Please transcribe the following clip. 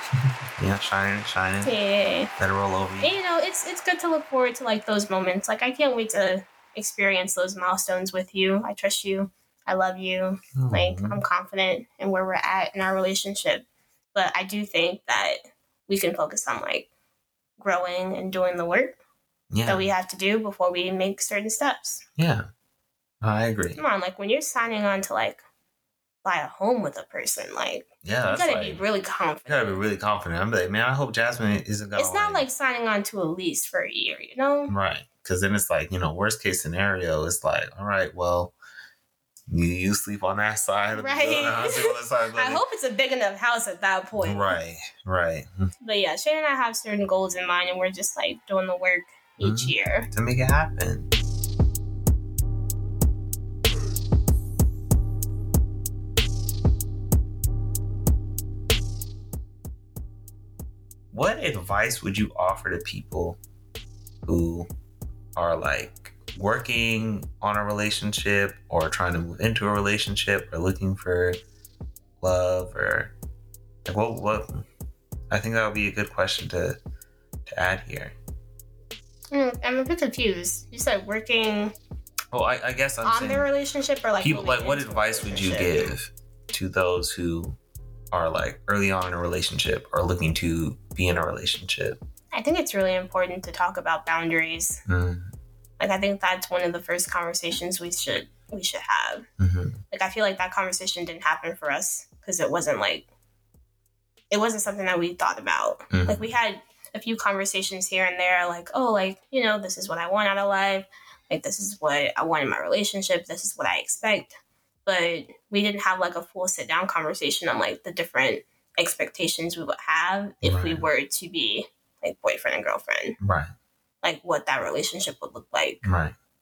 Yeah, shining, shining. yeah Let her roll over you. and, you know it's it's good to look forward to like those moments like i can't wait to experience those milestones with you i trust you i love you like Mhm. i'm confident in where we're at in our relationship but i do think that we can focus on like growing and doing the work yeah. that we have to do before we make certain steps Yeah, I agree. come on, like when you're signing on to like buy a home with a person, like Yeah, you that's gotta like, be really confident. you gotta be really confident. I'm like, man, I hope Jasmine isn't gonna. it's not like signing on to a lease for a year, you know? right, because then it's like you know, worst case scenario, it's like, all right, well, you, you sleep on that side, of Right. The building, I'll sleep on this side of the I building. hope it's a big enough house at that point. Right, right, But yeah, Shane and I have certain goals in mind and we're just like doing the work each Mhm. year. to make it happen. What advice would you offer to people who are like working on a relationship or trying to move into a relationship or looking for love or like what what I think that would be a good question to to add here. Mm, I'm a bit confused. You said working Well, I, I guess I'm on saying their relationship or like people moving like what into a advice would you relationship? give to those who are like early on in a relationship or looking to be in a relationship? I think it's really important to talk about boundaries. Mm, Like I think that's one of the first conversations we should we should have. mhm. Like I feel like that conversation didn't happen for us because it wasn't like it wasn't something that we thought about. Mhm. Like we had a few conversations here and there, like, oh, like, you know, this is what I want out of life. Like this is what I want in my relationship. This is what I expect. But we didn't have like a full sit down conversation on like the different expectations we would have if we Right. were to be like boyfriend and girlfriend, Right, like what that relationship would look like. right.